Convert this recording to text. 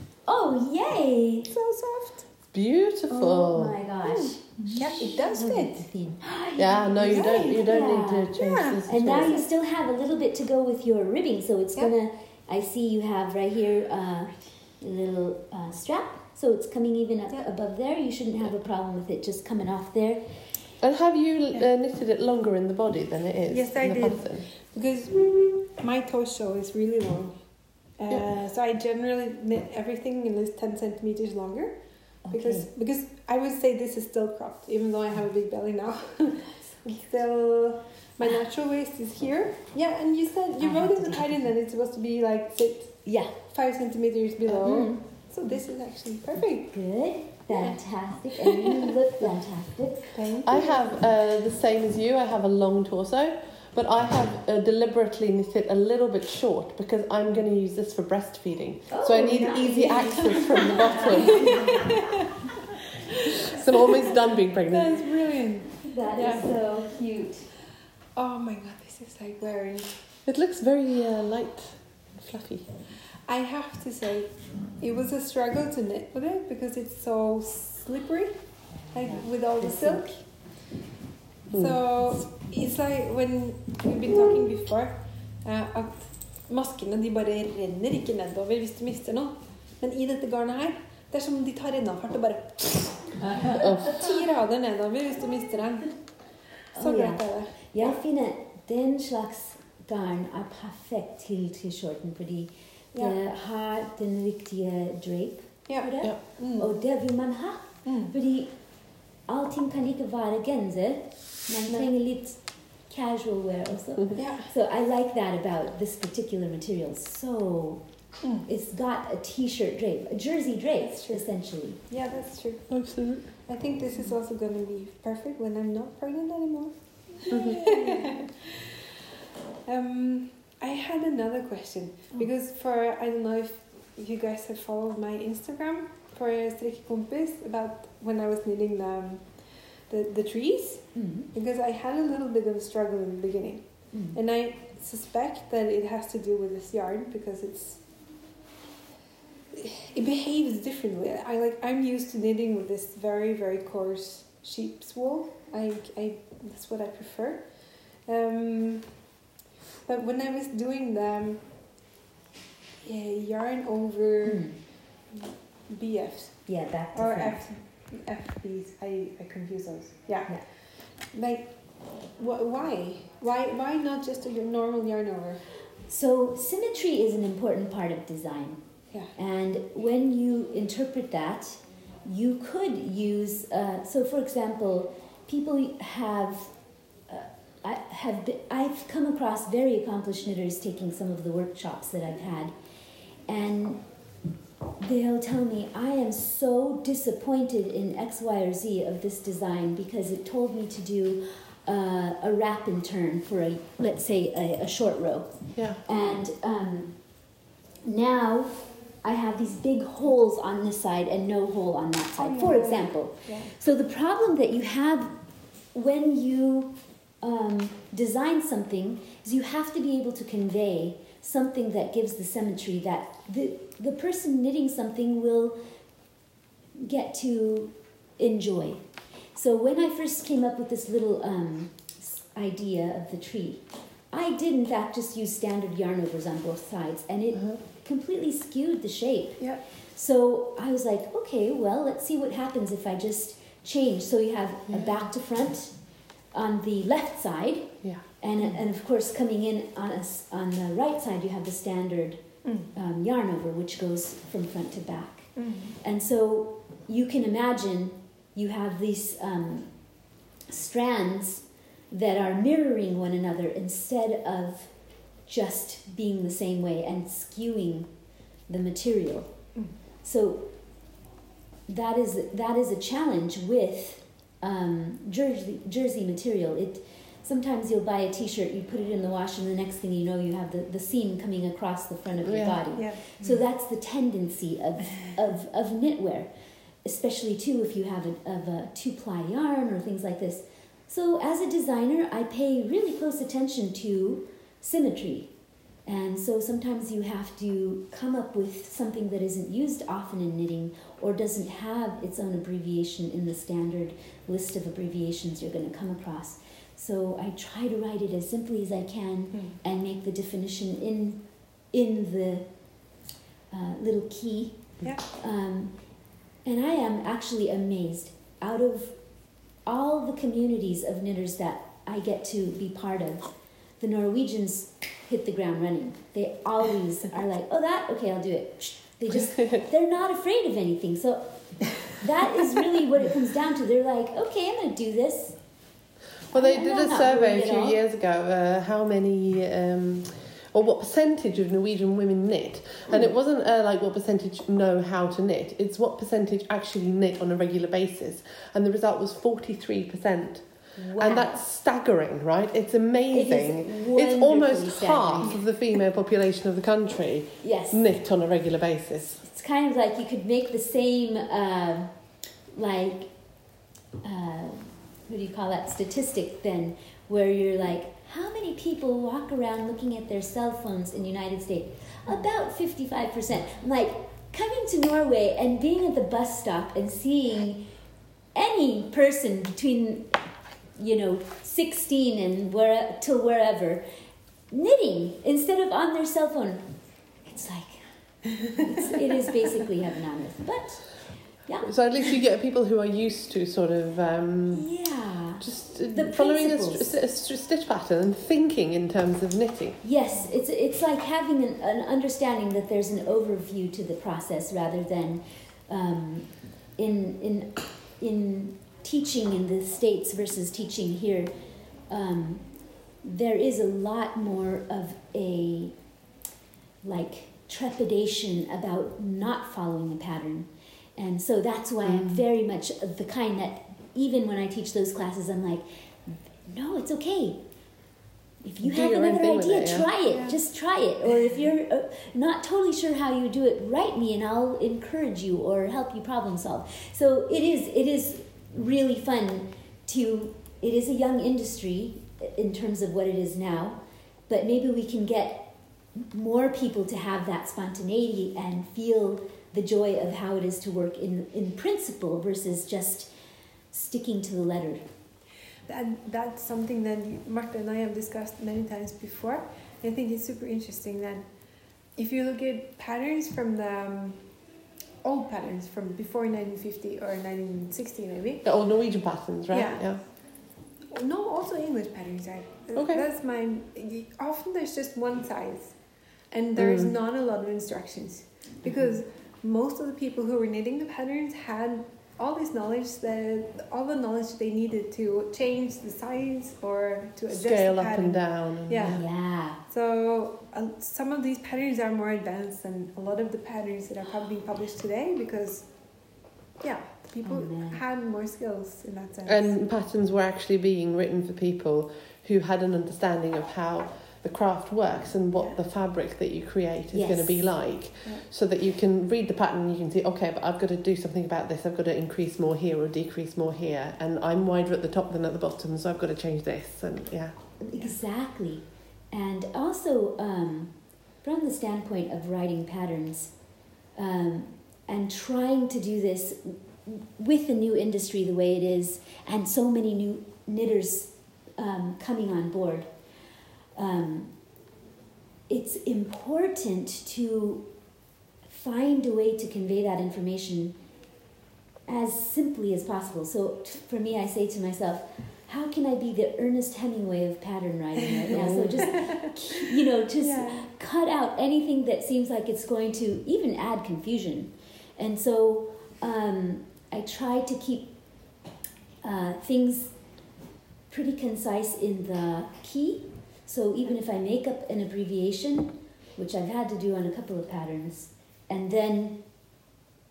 oh, yay! So soft. Beautiful. Oh my gosh. Yeah, it does Look fit. Yeah, no, you don't. You don't need to change Yeah. this. And now you still have a little bit to go with your ribbing, so it's Yeah. gonna. I see you have right here uh, a little uh, strap, so it's coming even up Yeah. above there. You shouldn't have a problem with it just coming off there. And have you uh, knitted it longer in the body than it is Yes, I did. pattern? Because my torso is really long. Uh, Yeah. So I generally knit everything at least 10 centimeters longer. Because Okay. because I would say this is still cropped, even though I have a big belly now. Still my natural waist is here. Yeah, and you said you wrote in the pattern that it's supposed to be like sit Yeah. five centimeters below. Mhm. So this is actually perfect. Good. Fantastic. And you look fantastic. Thank I have uh, the same as you. I have a long torso, but I have uh, deliberately knit it a little bit short because I'm going to use this for breastfeeding. so I Oh, need nice. easy access from the bottom. so I'm almost done being pregnant. That's brilliant. That is Yeah. so cute. Oh my god, this is like wearing. It looks very uh, light, and fluffy. I have to say, it was a struggle to knit with it because it's so slippery, like Yeah. with all the The silk. Mm. So it's like when we've been talking before, uh, at maskene de bare renner ikke nedover hvis du mister noe. Men i dette garnet her, det er som om de tar rennafart og bare ti rader nedover hvis du mister den. Så Oh, greit er det. Jeg finner den slags garn er perfekt til T-skjorten fordi Ja. det har den riktige drape Ja. på det. Ja. Mm. Og det vil man ha. Mm. Fordi allting kan ikke være genser. Man Nei. trenger litt casual wear også. Ja. So I like that about this particular material. So Mm. it's got a t-shirt drape, a jersey drape, essentially. yeah, that's true. Absolutely. I think this is also going to be perfect when I'm not pregnant anymore. um, I had another question Oh. because for I don't know if, if you guys have followed my Instagram for Strikkekompis about when I was knitting the, the the trees Mm. because I had a little bit of a struggle in the beginning Mm. and I suspect that it has to do with this yarn because it's it behaves differently. I like I'm used to knitting with this very very coarse sheep's wool. I, I that's what I prefer. Um, but when I was doing them, yeah, yarn over Mm. BFs Yeah, to or. F FBs, I, I confuse those. Yeah. Yeah. Like, wh- why? Why why not just a normal yarn over? So symmetry is an important part of design. Yeah. And when you interpret that, you could use. Uh, so, for example, people have. Uh, I have been, I've come across very accomplished knitters taking some of the workshops that I've had, and they'll tell me I am so disappointed in X, Y, or Z of this design because it told me to do uh, a wrap and turn for a let's say a, a short row, Yeah. and um, now I have these big holes on this side and no hole on that side, for yeah. example. Yeah. So the problem that you have when you um, design something is you have to be able to convey something that gives the symmetry that the, the person knitting something will get to enjoy. So when I first came up with this little um, idea of the tree, I did in fact just use standard yarn overs on both sides, and it completely skewed the shape. Yeah. So I was like, okay, well, let's see what happens if I just change. So you have a back to front on the left side, Yeah. and, and of course, coming in on, us on the right side, you have the standard um, yarn over, which goes from front to back. And so you can imagine you have these um, strands that are mirroring one another instead of just being the same way and skewing the material. So that is that is a challenge with um, jersey jersey material. It sometimes you'll buy a T-shirt, you put it in the wash, and the next thing you know, you have the, the seam coming across the front of your Yeah. body. Yeah. So that's the tendency of, of, of knitwear, especially too if you have a, of a two ply yarn or things like this. So as a designer, I pay really close attention to symmetry. And so sometimes you have to come up with something that isn't used often in knitting or doesn't have its own abbreviation in the standard list of abbreviations you're going to come across. So I try to write it as simply as I can and make the definition in in the uh, little key. Yeah. Um, and I am actually amazed. Out of all the communities of knitters that I get to be part of, the Norwegians hit the ground running. They always are like, "Oh, that okay, I'll do it." They just they're not afraid of anything. So that is really what it comes down to. They're like, "Okay, I'm going to do this." Well, they did a survey a few years ago. Uh, how many, um, or what percentage of Norwegian women knit? And it wasn't uh, like what percentage know how to knit. It's what percentage actually knit on a regular basis. And the result was forty three percent. Wow. And that's staggering, right? It's amazing. it's wonderfully almost staggering. half of the female population of the country yes. knit on a regular basis. it's kind of like you could make the same uh, like uh, what do you call that statistic then where you're like how many people walk around looking at their cell phones in the united states? About 55% I'm like coming to norway and being at the bus stop and seeing any person between you know 16 and where till wherever knitting instead of on their cell phone. It's like it's, it is basically heaven on earth. But yeah, So at least you get people who are used to sort of um, yeah, just uh, The following a, st- a st- stitch pattern and thinking in terms of knitting. yes. It's it's like having an, an understanding that there's an overview to the process rather than um, in in in teaching in the states versus teaching here. Um, there is a lot more of a like trepidation about not following a pattern. And so that's why I'm very much the kind that even when I teach those classes, I'm like, no, it's okay. If you Do have another idea, it, yeah. try it. Yeah. Just try it. Or if you're uh, not totally sure how you do it, write me and I'll encourage you or help you problem solve. So it is it is really fun to it is a young industry in terms of what it is now, but maybe we can get more people to have that spontaneity and feel the joy of how it is to work in in principle versus just sticking to the letter. That, that's something that you- Marta and I have discussed many times before. I think it's super interesting that if you look at patterns from the um, old patterns from before 1950 or 1960 maybe, The old Norwegian patterns, right? Yeah. no, also English patterns, right? Okay. That's my. Often there's just one size, and there's Mm. not a lot of instructions because most of the people who were knitting the patterns had all this knowledge that all the knowledge they needed to change the size or to adjust Scale the up and down. Yeah. Yeah. So uh, some of these patterns are more advanced than a lot of the patterns that are probably being published today because, yeah, people Oh, had more skills in that sense. And patterns were actually being written for people who had an understanding of how the craft works and what Yeah. the fabric that you create is going to be like Yeah. so that you can read the pattern and you can see okay but i've got to do something about this i've got to increase more here or decrease more here and i'm wider at the top than at the bottom so i've got to change this and yeah Exactly. And also, um, from the standpoint of writing patterns um, and trying to do this with the new industry the way it is, and so many new knitters um, coming on board, um, it's important to find a way to convey that information as simply as possible. So, t- for me, I say to myself, how can I be the Ernest Hemingway of pattern writing right now? So just, you know, just Yeah. cut out anything that seems like it's going to even add confusion. And so um, I try to keep uh, things pretty concise in the key. So even if I make up an abbreviation, which I've had to do on a couple of patterns, and then